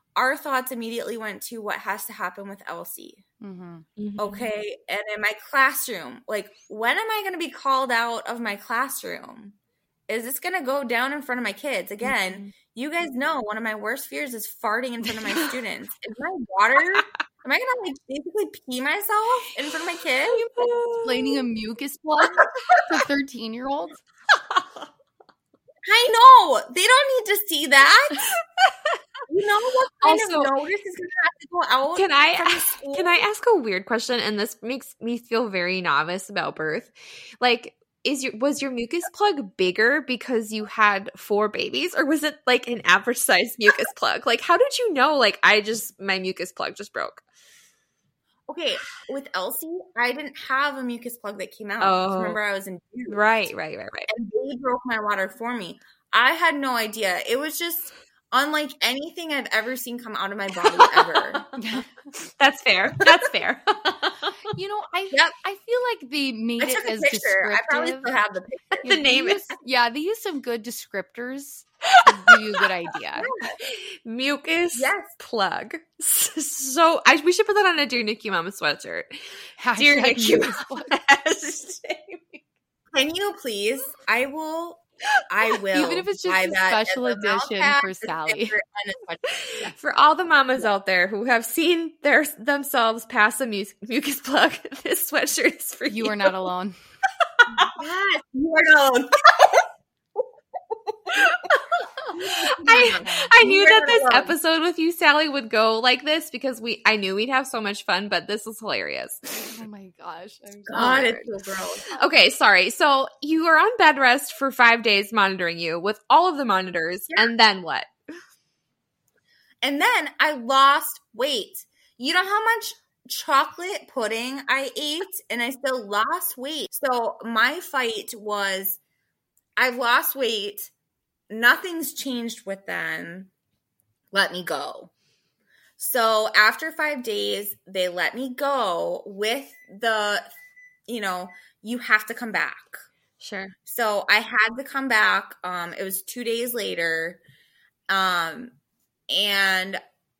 our thoughts immediately went to what has to happen with Elsie. Mm-hmm. Mm-hmm. Okay. And in my classroom, like, when am I going to be called out of my classroom? Is this going to go down in front of my kids? Again, mm-hmm. you guys know one of my worst fears is farting in front of my students. Is my water Am I gonna like basically pee myself in front of my kids? Explaining a mucus plug to thirteen year olds. I know they don't need to see that. you know what kind also, of notice is gonna have to go out? Can I can I ask a weird question? And this makes me feel very novice about birth. Like, is your was your mucus plug bigger because you had four babies, or was it like an average size mucus plug? Like, how did you know? Like, I just my mucus plug just broke okay, with Elsie, I didn't have a mucus plug that came out. Oh, remember, I was in right, right, right, right. And they broke my water for me. I had no idea. It was just unlike anything I've ever seen come out of my body ever. That's fair. That's fair. you know, I yep. I feel like they made I it as picture. descriptive. I probably still have the picture. the name is yeah. They use some good descriptors give you a good idea. Mucus yes. plug. So I we should put that on a Dear NICU Mama sweatshirt. Hashtag Dear NICU Can you please? I will I will. Even if it's just a special edition for Sally. For all the mamas out there who have seen their themselves pass a mu- mucus plug, this sweatshirt is for you. You are not alone. yes, you are not alone. I I knew that this episode with you, Sally, would go like this because we I knew we'd have so much fun, but this is hilarious. Oh my gosh. I'm God, it's so gross. Okay, sorry. So you are on bed rest for five days monitoring you with all of the monitors, yeah. and then what? And then I lost weight. You know how much chocolate pudding I ate and I still lost weight. So my fight was I've lost weight nothing's changed with them. Let me go. So after five days, they let me go with the, you know, you have to come back. Sure. So I had to come back. Um, it was two days later. Um, and